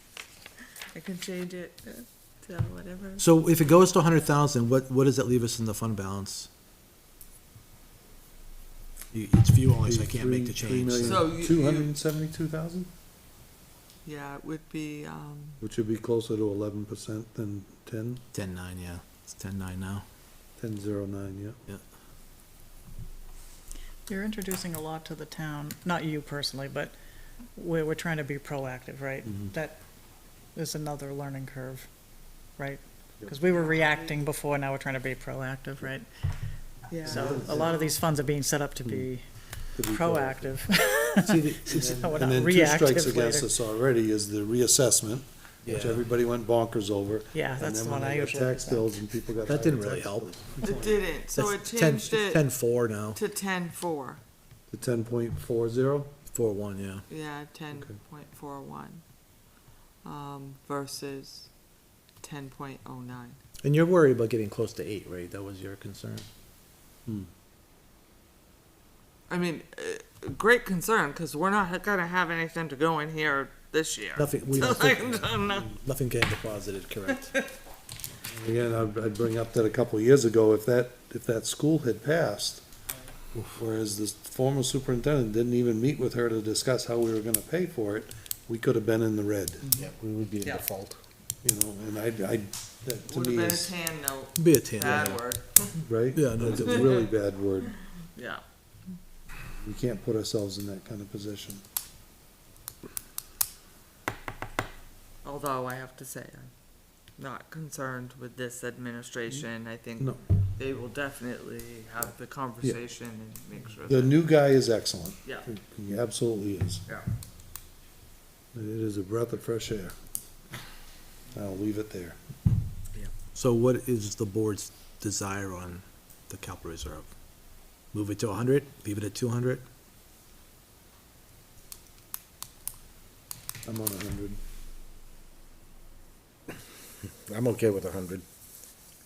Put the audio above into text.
I can change it uh, to whatever. So if it goes to a hundred thousand, what, what does that leave us in the fund balance? You- It's view only, so I can't make the change. So you- Two hundred and seventy-two thousand, Yeah, it would be, um, which would be closer to eleven percent than ten, Ten nine, yeah, it's ten nine now. ten zero nine, yeah. You're introducing a lot to the town, not you personally, but we're, we're trying to be proactive, right? Mhm. That is another learning curve, right? Yep. Because we were reacting before, now we're trying to be proactive, right? yeah. So a lot of these funds are being set up to be Could be better. proactive. See, the- So Mm-hmm. we're And not then two strikes reactive against later. us already is the reassessment, which Yeah. everybody went bonkers over. Yeah, And Ah, that's then the when one I they got usually Tax present. bills and people got. That didn't higher really tax help. bills. It didn't, so it That's 10 changed it Ten four now, to ten four, The ten point four zero, four one, yeah. yeah, ten point four one. Um, versus ten point oh nine. And you're worried about getting close to eight, right? That was your concern? I mean, uh, great concern, cause we're not gonna have anything to go in here this year. Nothing, we So, don't like, think- I'm not- nothing getting deposited, correct? again, I'd, I'd bring up that a couple of years ago, if that, if that school had passed, whereas the former superintendent didn't even meet with her to discuss how we were gonna pay for it, we could have been in the red, Mm-hmm. Yeah, we would be in Yeah. default. you know, and I, I, that to Would've me been a is, tan note, Be a ten. bad yeah. word, right? Yeah, no, That's a really bad word. yeah. We can't put ourselves in that kind of position. Although I have to say, I'm not concerned with this administration, I think No. they will definitely have the conversation and make sure The that, new guy is excellent. yeah, He absolutely is. yeah. It is a breath of fresh air. I'll leave it there. So what is the board's desire on the capital reserve? Move it to a hundred, leave it at two hundred? I'm on a hundred. I'm okay with a hundred.